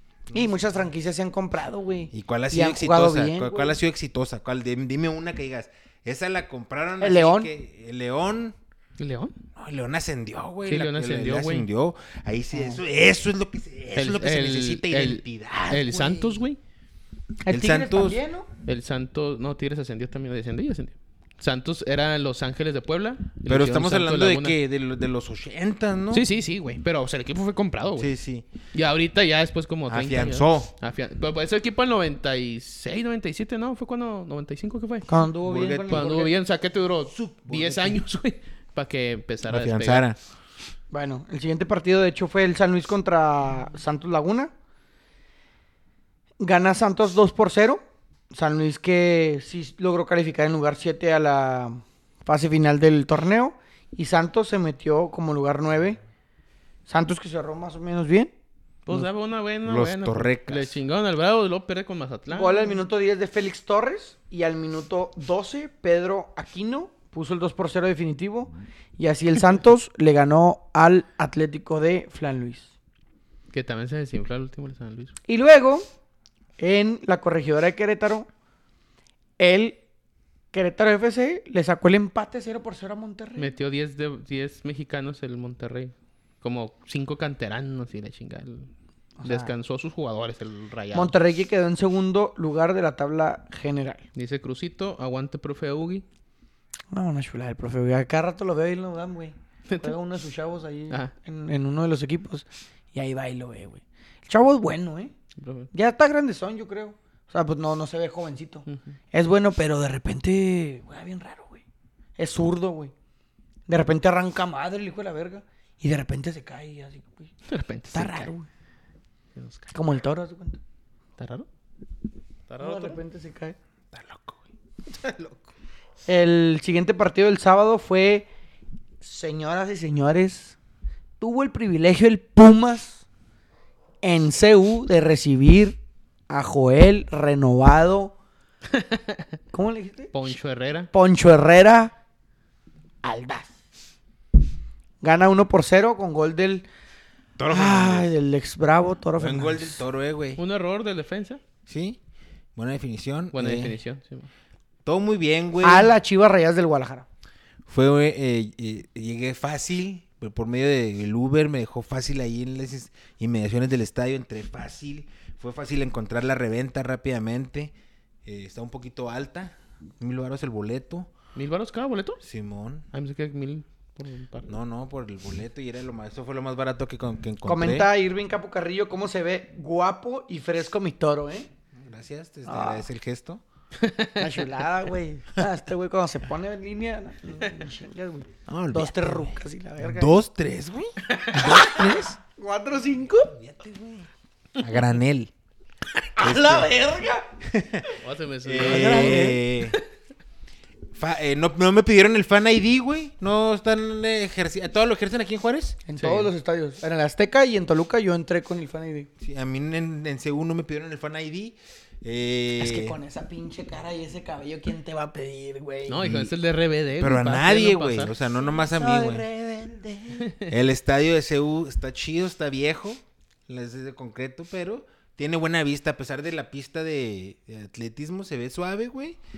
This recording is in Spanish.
Y muchas franquicias se han comprado, güey. ¿Y cuál ha Y sido han jugado exitosa? bien, ¿Cuál, güey. cuál ha sido exitosa? ¿Cuál? Dim- Dime una que digas. Esa la compraron. El así León. que- el León. ¿Y León? No, el León ascendió, güey. Sí, La- León el- el ascendió, güey. ascendió. Ahí sí, Ah. eso, eso es lo que se, eso es lo que se necesita, el- identidad. El güey. Santos, güey. el Tigres Santos- también, ¿no? El Santos, no, Tigres ascendió también, descendió y ascendió. Santos era Los Ángeles de Puebla. y le Pero hicieron estamos Santos hablando de Laguna. que de, lo- de los 80, ¿no? Sí, sí, sí, güey. Pero, o sea, el equipo fue comprado, güey. Sí, sí. Y ahorita ya después como 30 años. Afianzó. Afia- Pero ese equipo en 96, 97, ¿no? ¿Fue cuando? ¿95 qué fue? Cuando anduvo bien. Burger con el Cuando Burger. anduvo bien, o sea, que te duró Sub- 10 años, güey. Para que empezara a despegar. Afianzara. Bueno, el siguiente partido de hecho fue el San Luis contra Santos Laguna. Gana Santos 2 por 0. San Luis que sí logró calificar en lugar 7 a la fase final del torneo. Y Santos se metió como lugar 9. Santos que cerró más o menos bien. Pues daba una buena, los buena. Torrecas. Le chingaron al Bravo y luego pierde con Mazatlán. Gol al minuto 10 de Félix Torres. Y al minuto 12, Pedro Aquino puso el 2 por 0 definitivo. Y así el Santos le ganó al Atlético de Flan Luis. Que también se desinfló al último el San Luis. Y luego, en la corregidora de Querétaro, el Querétaro FC le sacó el empate 0 por 0 a Monterrey. Metió 10, de, 10 mexicanos el Monterrey. Como 5 canteranos y la chingada. El- O sea, Descansó a sus jugadores el Rayado. Monterrey que quedó en segundo lugar de la tabla general. Dice Crucito, aguante, profe Ugi. No, una chulada el profe. güey. A cada rato lo veo y lo dan, güey. Juega uno de sus chavos ahí Ajá. en, en uno de los equipos. Y ahí va y lo ve, güey. El chavo es bueno, ¿eh? Profe. Ya está grandezón, yo creo. O sea, pues no, no se ve jovencito. Ujú. Es bueno, pero de repente juega bien raro, güey. Es zurdo, güey. De repente arranca madre el hijo de la verga. Y de repente se cae y así, güey. De repente. Está se raro, cae. güey. Se nos cae. Como el toro, ¿haz de cuenta? ¿Está raro? ¿Está No, raro? de Toro? repente se cae. Está loco, güey. Está loco. El siguiente partido del sábado fue, señoras y señores, tuvo el privilegio el Pumas en CU de recibir a Joel renovado. ¿Cómo le dijiste? Poncho Herrera. Poncho Herrera Aldaz. Gana 1 por 0 con gol del. Toro Ay, Fernández. del ex bravo Toro Fue un Fernández. gol del toro, eh, güey. Un error de defensa. Sí. Buena definición. Buena eh. definición. sí, güey. Todo muy bien, güey. A la Chivas Rayas del Guadalajara. Fue, eh, eh, llegué fácil, pero por medio del Uber me dejó fácil ahí en las is- inmediaciones del estadio, entré fácil, fue fácil encontrar la reventa rápidamente, eh, está un poquito alta, mil baros el boleto, ¿Mil baros cada boleto? Simón, Ah, me sé que mil por un par. no, no, por el boleto y era lo más, eso fue lo más barato que, con- que encontré. Comenta Irving Capo Carrillo cómo se ve guapo y fresco mi toro, ¿eh? Gracias, te te Ah. agradece el gesto. Una chulada, güey. Ah, este güey cuando se pone en línea. no, no chingas, güey. No, Ah, olvídate, Dos, tres güey. rucas y la verga. Dos, tres, güey. Dos, tres. ¿Cuatro, cinco? A granel. Este. ¡A la verga! Eh, Oh, se me subió. Eh, Fa- eh, no, no me pidieron el fan ID, güey. No están ejerciendo. ¿Todos lo ejercen aquí en Juárez? En Sí. todos los estadios. En el Azteca y en Toluca yo entré con el fan ID. Sí, a mí en, en CU no me pidieron el fan ID. Eh, Es que con esa pinche cara y ese cabello, ¿quién te va a pedir, güey? No, hijo, es el de RBD. Pero güey, a pa, nadie, déjenlo güey. pasar. O sea, no nomás a Soy mí, güey. rebelde. El estadio de CU está chido, está viejo. Es de concreto, pero tiene buena vista. A pesar de la pista de, de atletismo, se ve suave, güey.